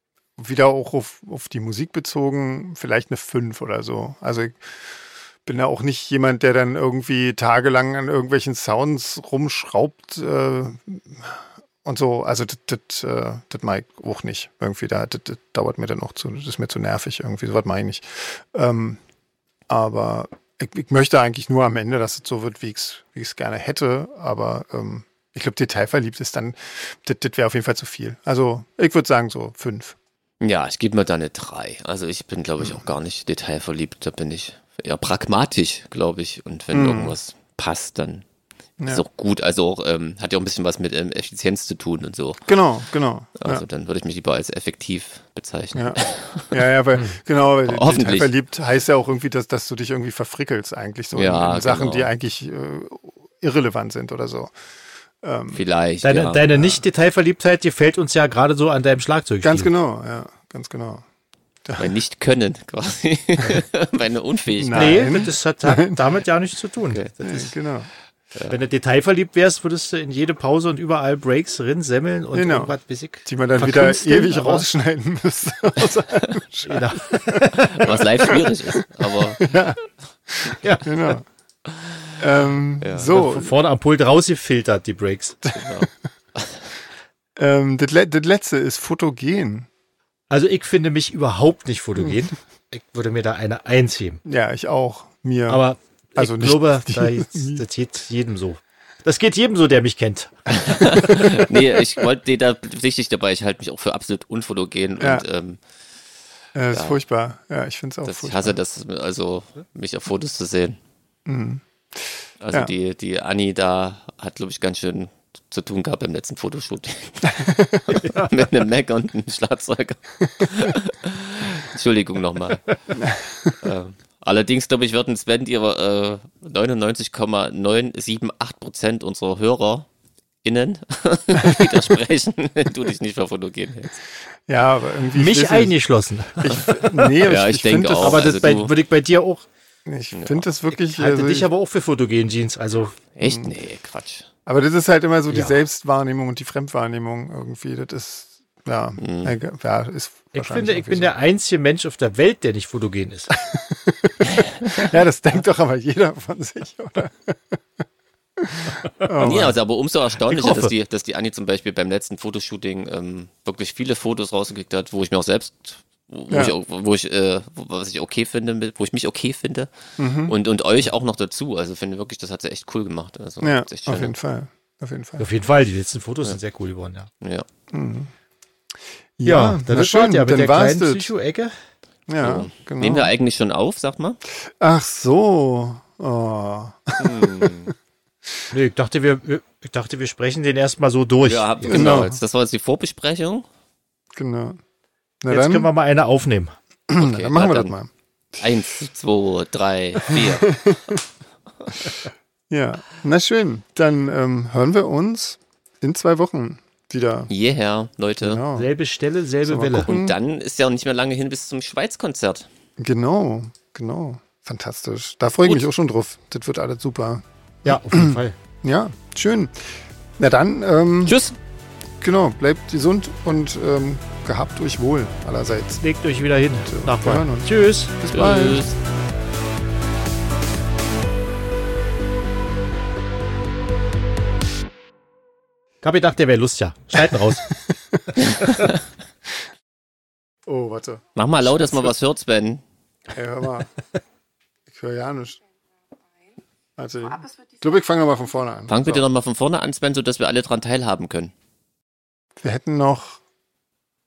wieder auch auf, auf die Musik bezogen, vielleicht eine 5 oder so. Also ich bin ja auch nicht jemand, der dann irgendwie tagelang an irgendwelchen Sounds rumschraubt äh, und so. Also das- das äh, das mag ich auch nicht. Irgendwie da, das das dauert mir dann auch zu, das ist mir zu nervig irgendwie, sowas mag ich nicht. Ähm, aber ich, ich möchte eigentlich nur am Ende, dass es so wird, wie ich es wie ich's gerne hätte, aber ähm, ich glaube, detailverliebt ist dann, das, das wäre auf jeden Fall zu viel. Also ich würde sagen so fünf. Ja, ich gebe mir da eine 3. Also ich bin, glaube ich, auch gar nicht detailverliebt. Da bin ich eher pragmatisch, glaube ich. Und Mhm. wenn irgendwas passt, dann ist auch gut. Also auch, ähm, hat ja auch ein bisschen was mit ähm, Effizienz zu tun und so. Genau, genau. Also dann würde ich mich lieber als effektiv bezeichnen. Ja, ja, ja weil, genau, weil Hoffentlich. detailverliebt heißt ja auch irgendwie, dass, dass du dich irgendwie verfrickelst eigentlich so Ja, in Sachen, genau. die eigentlich äh, irrelevant sind oder so. Vielleicht. Deine, ja. deine Nicht-Detailverliebtheit gefällt uns ja gerade so an deinem Schlagzeug. Ganz genau, ja, ganz genau. Bei Nicht-Können quasi. Bei einer Unfähigkeit. Nee, Nein. das hat, hat damit ja nichts zu tun. Das ist, Genau. Wenn du detailverliebt wärst, würdest du in jede Pause und überall Breaks rin semmeln und Genau. irgendwas bissig. Die man dann wieder verkünsteln, ewig aber- rausschneiden müsste. Genau. Was live schwierig ist. Aber Ja. genau. Ähm, Von So, Äh, vorne am Pult rausgefiltert, die Breaks. ähm, das, le das letzte ist fotogen. Also ich finde mich überhaupt nicht Hm. fotogen. Ich würde mir da eine Eins heben. Ja, ich auch. Mir. Aber Hm. Also ich nicht glaube, die- da, das geht jedem so. Das geht jedem so, der mich kennt. nee, ich wollte nee, da wichtig dabei, ich halte mich auch für absolut unfotogen Ja. und ähm, Ja, das Äh, ist Ja. furchtbar. Ja, ich finde es auch das, ich furchtbar. hasse das, also mich auf Fotos zu sehen. Also Ja. die, die Anni da hat, glaube ich, ganz schön zu tun gehabt beim letzten Fotoshoot. Mit einem Mac und einem Schlagzeuger. Entschuldigung nochmal. ähm, allerdings, glaube ich, würden Sven ihre äh, 99,978% unserer Hörer innen widersprechen, wenn du dich nicht für fotogen hältst. Ja, aber irgendwie. ich Mich weiß nicht. eingeschlossen. Ich, nee, Ja, ich, ich finde denke das, auch. Aber also das bei, du- würde ich bei dir auch. ich find das wirklich. Ich halte also dich ich, aber auch für fotogen Jeans. Also Echt? Nee, Quatsch. aber das ist halt immer so die Ja. Selbstwahrnehmung und die Fremdwahrnehmung irgendwie. Das ist, ja, Mhm. äh, ja, ist wahrscheinlich ich finde, ich irgendwie bin der einzige Mensch auf der Welt, der nicht fotogen ist. so. Ja, das denkt doch aber jeder von sich, oder? Oh nee, also aber umso Ich erstaunlicher, hoffe. dass die, dass die Anni zum Beispiel beim letzten Fotoshooting ähm, wirklich viele Fotos rausgekriegt hat, wo ich mir auch selbst, wo Ja. ich, auch- wo ich äh, wo- was ich okay finde, mit- wo ich mich okay finde Mhm. und, und euch auch noch dazu. Also finde wirklich, das hat sie echt cool gemacht. Also, Ja, ist echt auf jeden Fall. Auf jeden Fall. auf jeden Fall, die letzten Fotos sind sehr cool geworden, ja. Ja. Ja, na das schön, war's ja mit dann der war's kleinen das. Psycho-Ecke. Ja, So. Nehmen wir genau. eigentlich schon auf, sag mal. Ach so. Oh. Nee, ich dachte, wir, wir- ich dachte, wir sprechen den erstmal so durch. Ja, Ja, hab- genau. Genau. Jetzt, das war jetzt die Vorbesprechung. Genau. Na Jetzt dann, können wir mal eine aufnehmen. Okay, dann machen wir na das mal. Eins, zwei, drei, vier. Ja, na schön. Dann ähm, hören wir uns in zwei Wochen wieder. Hierher, Leute. Genau. Selbe Stelle, selbe So, mal Welle. gucken. Und dann ist ja auch nicht mehr lange hin bis zum Schweiz-Konzert. Genau, genau. Fantastisch. Da freue ich Gut. mich auch schon drauf. Das wird alles super. Ja, auf jeden Fall. Ja, schön. Na dann, ähm, Tschüss. genau, bleibt gesund und ähm, gehabt euch wohl allerseits. Legt euch wieder hin, wir Nachbarn. hören uns. Tschüss. Bis bald. Tschüss. Ich hab gedacht, der wäre lustig. Schneiden raus. Oh, warte. Mach mal laut, dass man was hört, Sven. Hey, hör mal. ich höre ja nicht. Warte. Vorab, es wird Ich glaube, ich fange mal von vorne an. Fang bitte so. nochmal von vorne an, Sven, sodass wir alle dran teilhaben können. Wir hätten noch.